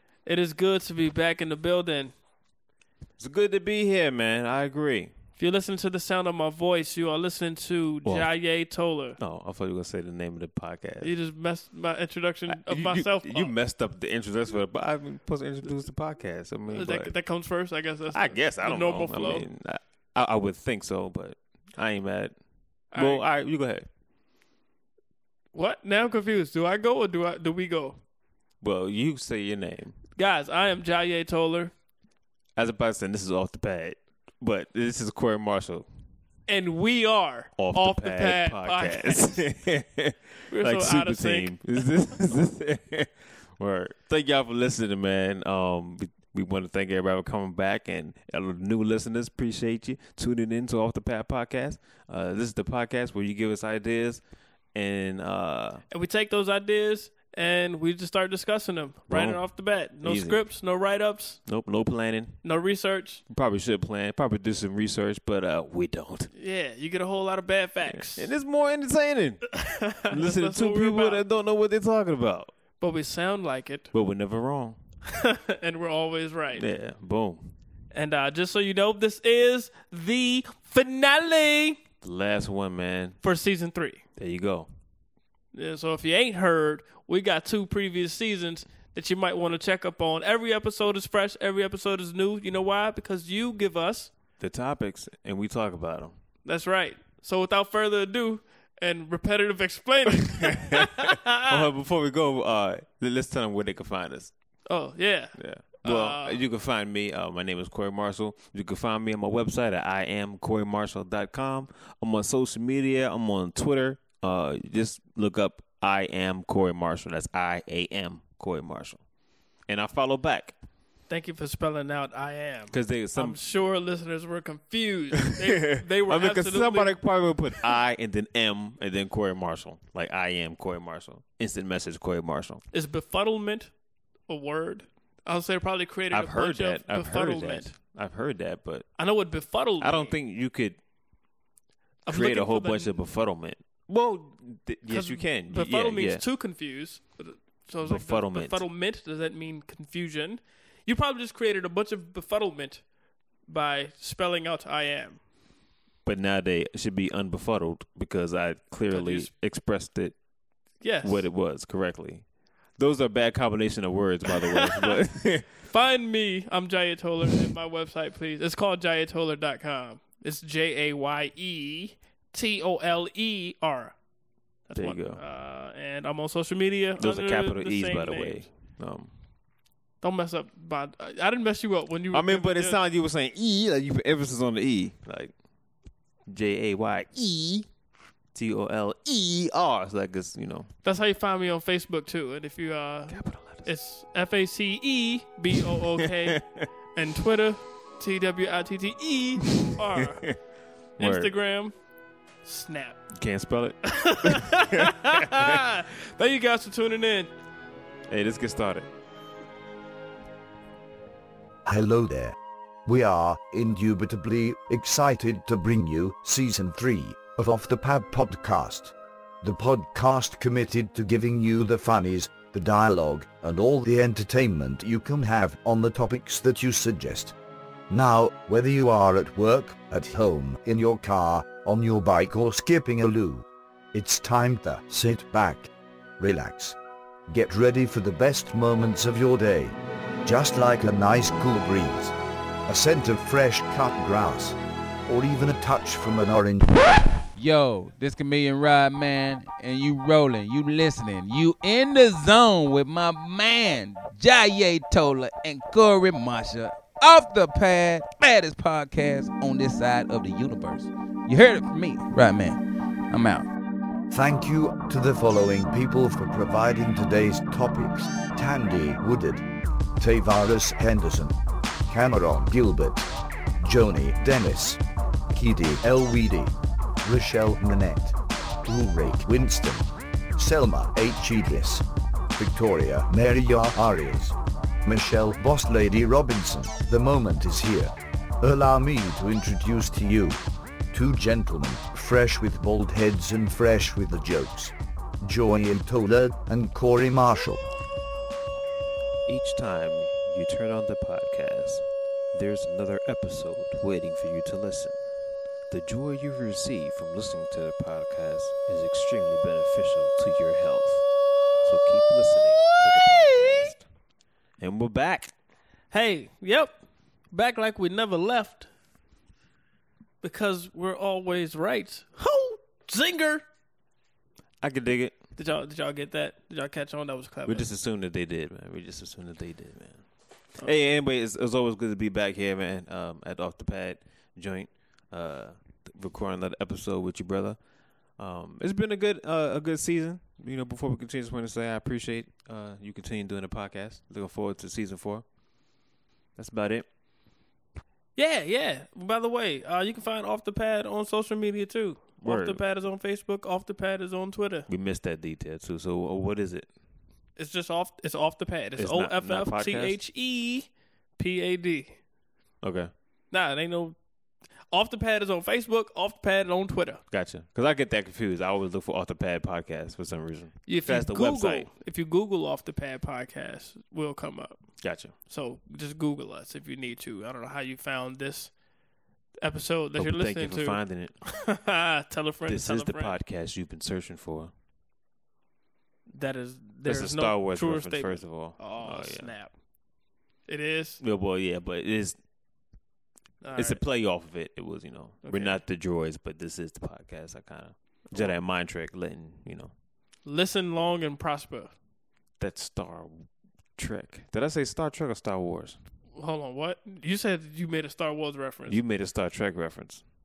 It is good to be back in the building. It's good to be here, man. I agree. If you listen to the sound of my voice, you are listening to Well- Jaye Toller. No, I thought you were gonna say the name of the podcast. You just messed my introduction of You- you- myself You, up. messed up the introduction for the. But I'm supposed to introduce the podcast. I mean, but that, that comes first, I guess. That's I guess I the don't normal know. flow. I, mean, I, I, I would think so, but I ain't mad. All well, right. all right, you go ahead. what? Now I'm confused. Do I go or do I do we go? Well, you say your name. Guys, I am Jaye Toller, As about to say, this is off the pad, but this is Corey Marshall and we are off, the, pad, podcast. We're like so super out of sync. team. Is this, is this Word. Thank y'all for listening, man. Um, we, we want to thank everybody for coming back and our new listeners. Appreciate you tuning in to Off the Pad podcast. Uh, this is the podcast where you give us ideas and uh, and we take those ideas and we just start discussing them right Boom. off the bat. No Easy. scripts, no write ups, nope, no planning. no research. We probably should plan. Probably do some research, but uh, we don't. Yeah, you get a whole lot of bad facts. And it's more entertaining. Listen to That's two what we're people about. that don't know what they're talking about, but we sound like it, but we're never wrong. and we're always right. Yeah, boom. And uh, just so you know, this is the finale The last one, man. for season three. There you go. Yeah, so if you ain't heard, we got two previous seasons that you might want to check up on. Every episode is fresh. Every episode is new. You know why? Because you give us. The topics, and we talk about them. That's right. So without further ado and repetitive explaining, Ah. Oh, before we go, uh, let- let's tell them where they can find us. oh yeah, Yeah. Well, Uh, you can find me. Uh, my name is Corey Marshall. You can find me on my website at iamcoreymarshall.com. I'm on social media. I'm on Twitter. Uh, just look up I am Corey Marshall. That's I A M Corey Marshall. And I follow back thank you for spelling out. I am. because they some. I'm sure listeners were confused. They, they were I mean, 'cause absolutely somebody probably would put I and then M and then Corey Marshall. Like I am Corey Marshall. Instant message Corey Marshall. is befuddlement a word? I would say probably created. a I've bunch heard that. of I've heard befuddlement. that. I've heard that, but I know what befuddled. I don't means. think you could I was create looking a whole for the- bunch of befuddlement. Well, th- yes, 'cause you can. Y- Befuddle yeah, means yeah. too confused. uh, So I was like, Befuddlement. befuddlement does that mean confusion? You probably just created a bunch of befuddlement by spelling out "I am." But now they should be unbefuddled because I clearly s- expressed it Yes. what it was correctly. Those are bad combination of words, by the way. Find me. I'm Jaya Toller at my website, please. It's called jayatoller.com. It's J A Y E T O L E R. That's There you one. go. Uh, and I'm on social media. But those are under capital the E's, same by the name. way. Um, Don't mess up. By, I I didn't mess you up when you. I were mean, but it just- sounded you were saying E, like you put emphasis on the E, like J A Y E T O L E R. It's like it's you know That's how you find me on Facebook too. And if you uh, capital letters. It's F A C E B O O K and Twitter T W I T T E R Word. Instagram Snap. Can't spell it. Thank you guys for tuning in. hey, let's get started. Hello there. We are indubitably excited to bring you season 3 of Off the Pad podcast. The podcast committed to giving you the funnies, the dialogue, and all the entertainment you can have on the topics that you suggest. Now, whether you are at work, at home, in your car, on your bike or skipping a loo, it's time to sit back, relax, get ready for the best moments of your day just like a nice cool breeze, a scent of fresh cut grass, or even a touch from an orange. Yo, this comedian Rod Man, and you rolling, you listening, you in the zone with my man Jaye Tola and Corey Masha off the pad, baddest podcast on this side of the universe. You heard it from me, Rod Man. I'm out. Thank you to the following people for providing today's topics. Tandy Woodard, Tavares Henderson, Cameron Gilbert, Joni Dennis, Kidi Elweedy, Rochelle Manette, Ulrich Winston, Selma H. Idris, Victoria Maria Arias, Michelle Boss Lady Robinson. The moment is here. Allow me to introduce to you Two gentlemen, fresh with bald heads and fresh with the jokes. Joy Tola, and Corey Marshall. Each time you turn on the podcast, there's another episode waiting for you to listen. The joy you receive from listening to the podcast is extremely beneficial to your health. So keep listening to the podcast. And we're back. Hey, yep. Back like we never left. Because we're always right. Ho! Zinger! I can dig it. Did y'all did y'all get that? Did y'all catch on? That was clever. We just assumed that they did, man. We just assumed that they did, man. Hey, anyway, it's, it's always good to be back here, man. Um, at off the pad joint, uh, recording another episode with your brother. Um, it's been a good uh, a good season. You know, before we continue, just want to say I appreciate uh, you continue doing the podcast. Looking forward to season four. That's about it. Yeah, yeah. By the way, uh, you can find Off the Pad on social media too. Off Word. the Pad is on Facebook. Off the Pad is on Twitter. We missed that detail too. So, uh, what is it? It's just off. It's off the pad. It's It's O not- F not F podcast? T H E P A D. Okay, Nah, it ain't no. Off the pad is on Facebook. Off the pad is on Twitter. gotcha. Because I get that confused. I always look for off the pad podcast for some reason. If That's you the Google, website. if you Google off the pad podcast, will come up. Gotcha. So just Google us if you need to. I don't know how you found this episode that Hope you're you thank you listening for to. finding it. tell a friend. this tell is a the friend. podcast you've been searching for. That is That's there's a no Star Wars truer reference, statement. first of all. Oh, yeah. snap! It is. Yeah, well, yeah, but it is, All it's right. a play off of it. It was, you know, Okay. we're not the droids, but this is the podcast. I kind of Jedi mind trick, letting you know listen long and prosper. that Star Trek. Did I say Star Trek or Star Wars? Hold on, what you said? You made a Star Wars reference. You made a Star Trek reference.